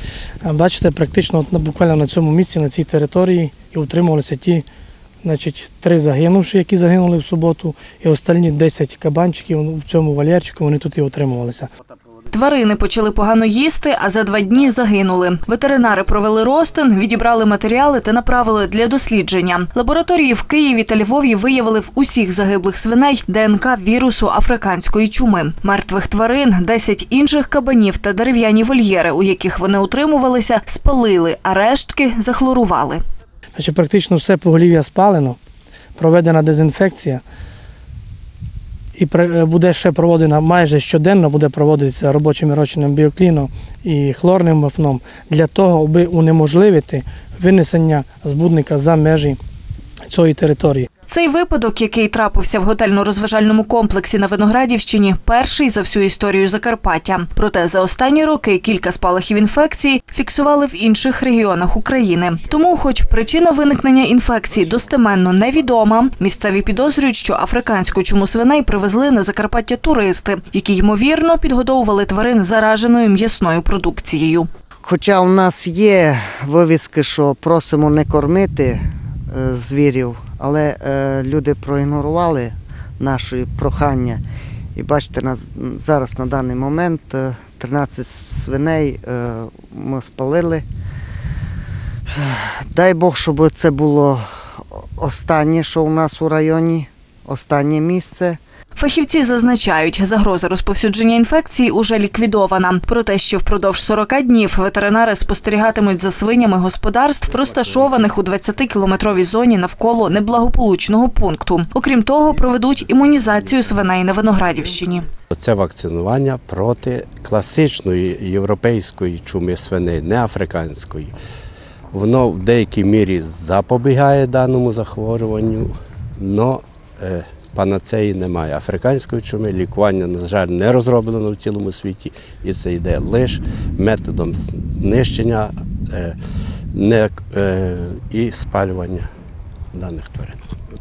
Бачите, практично буквально на цьому місці, на цій території, і утримувалися ті, значить, три загинувші, які загинули в суботу, і останні 10 кабанчиків в цьому вольєрчику, вони тут і утримувалися. Тварини почали погано їсти, а за два дні загинули. Ветеринари провели розтин, відібрали матеріали та направили для дослідження. Лабораторії в Києві та Львові виявили в усіх загиблих свиней ДНК вірусу африканської чуми. Мертвих тварин, 10 інших кабанів та дерев'яні вольєри, у яких вони утримувалися, спалили, а рештки захлорували. Практично все поголів'я спалено, проведена дезінфекція. І буде ще проводена майже щоденно буде проводитися робочим і розчинним біокліном і хлорним вафном для того, аби унеможливити винесення збудника за межі цієї території. Цей випадок, який трапився в готельно-розважальному комплексі на Виноградівщині, перший за всю історію Закарпаття. Проте за останні роки кілька спалахів інфекції фіксували в інших регіонах України. Тому, хоч причина виникнення інфекції достеменно невідома, місцеві підозрюють, що африканську чуму свиней привезли на Закарпаття туристи, які ймовірно підгодовували тварин зараженою м'ясною продукцією. Хоча у нас є вивіски, що просимо не кормити е, звірів, але е, люди проігнорували наші прохання. І бачите, нас зараз на даний момент е, 13 свиней е, ми спалили. Е, Дай Бог, щоб це було останнє, що у нас у районі, останнє місце. Фахівці зазначають, загроза розповсюдження інфекції уже ліквідована. Проте, що впродовж 40 днів ветеринари спостерігатимуть за свинями господарств, розташованих у 20-кілометровій зоні навколо неблагополучного пункту. Окрім того, проведуть імунізацію свиней на Виноградівщині. Це вакцинування проти класичної європейської чуми свиней, не африканської. Воно в деякій мірі запобігає даному захворюванню, але панацеї немає. Африканської чуми лікування, на жаль, не розроблено в цілому світі, і це йде лише методом знищення е, не, е, і спалювання даних тварин.